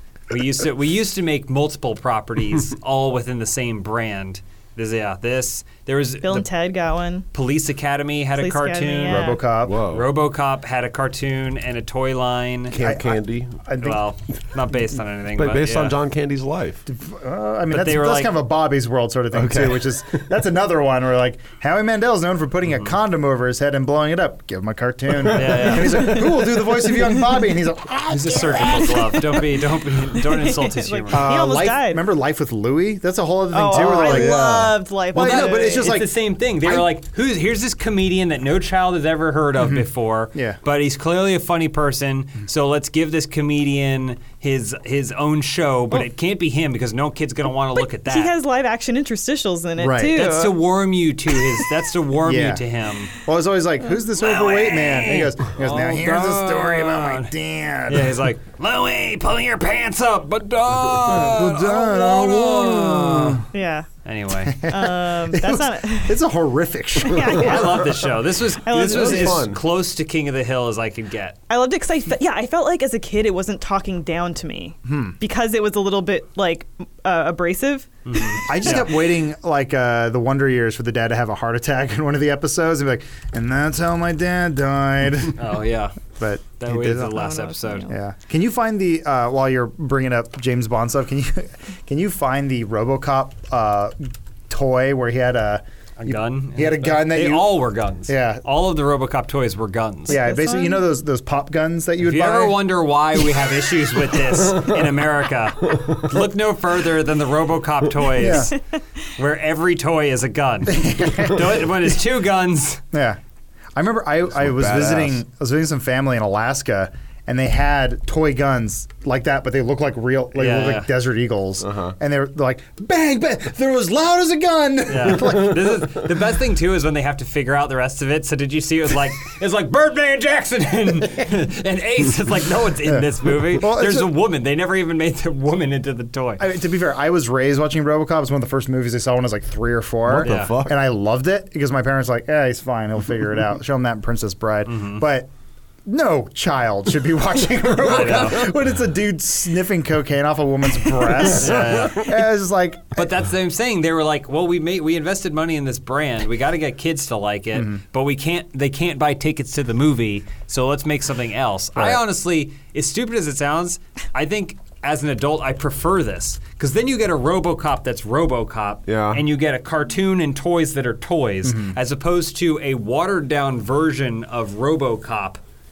We used to we used to make multiple properties all within the same brand. This, yeah, this there was Bill the and Ted got one. Police Academy had Police a Academy, cartoon. yeah. RoboCop. Whoa. RoboCop had a cartoon and a toy line. Camp Candy. I think. well, not based on anything, But but based yeah. on John Candy's life. uh, I mean, that's, they were that's like- kind of a Bobby's World sort of thing too, which is that's another one where like Howie Mandel's known for putting a condom over his head and blowing it up. Give him a cartoon. Mm-hmm. yeah. And he's like, who will do the voice of young Bobby? And he's like, ah, He's a surgical glove. Don't be, don't be, don't insult his Like, humor. he Uh, almost Life- died. Remember Life with Louie? That's a whole other thing Oh, too. Where I they're like, loved Life. Well, on no, but Broadway. it's just it's like- the same thing. They I- Mm-hmm. were like, "Who's here's this comedian that no child has ever heard of before? Yeah. Mm-hmm. but he's clearly a funny person. So let's give this comedian his his own show, but it can't be him because no kid's gonna want to look at that. he has live action interstitials in it Right. too. that's to warm you to his. That's to warm Yeah. you to him. Well, it's always like, who's this overweight man? And he goes, he goes now Oh, here's a story about my God. dad. Yeah, he's like, Louie, pull your pants up, but don't. Dad, I wanna." yeah, Anyway, um, that's It was- not. It's a horrific show. I love this show. This was love this it. was, It was as fun. close to King of the Hill as I could get. I loved it because I, fe- yeah, I felt like as a kid it wasn't talking down to me Hmm. because it was a little bit like uh, abrasive. I just kept waiting, like uh, the Wonder Years, for the dad to have a heart attack in one of the episodes, and be like, "And that's how my dad died." Oh yeah. But That he was the didn't. last no, it's episode. something Yeah. Can you find the uh, while you're bringing up James Bond stuff? Can you can you find the RoboCop uh, toy where he had a A gun. He had a gun that they you all were guns. Yeah. All of the RoboCop toys were guns. yeah this basically you one? know those those pop guns that you would If you buy. ever wonder why we have issues with this in America, look no further than the RoboCop toys, where every toy is a gun. Though it- when it's two guns, yeah. I remember I, I look was badass. visiting I was visiting some family in Alaska, and they had toy guns like that, but they look like real, like, Yeah, look yeah. like desert eagles, Uh-huh. and they're like bang, bang, they're as loud as a gun. Yeah. this is, the best thing too is when they have to figure out the rest of it. So did you see it was like it's like Birdman Jackson and, and Ace. It's like no one's in this movie. Well, it's There's a- a, woman. They never even made the woman into the toy. I mean, to be fair, I was raised watching RoboCop. It's one of the first movies I saw when I was like three or four. What the Yeah. fuck? And I loved it because my parents were like, eh, he's fine. He'll figure it out. Show him that in Princess Bride. Mm-hmm. But no child should be watching RoboCop when it's a dude sniffing cocaine off a woman's breast. And it's just like, but that's what I'm saying. They were like, well, we made we invested money in this brand. We got to get kids to like it, Mm-hmm. but we can't. They can't buy tickets to the movie. So let's make something else. I honestly, as stupid as it sounds, I think. As an adult, I prefer this because then you get a RoboCop that's RoboCop, Yeah. and you get a cartoon and toys that are toys, as opposed to a watered-down version of RoboCop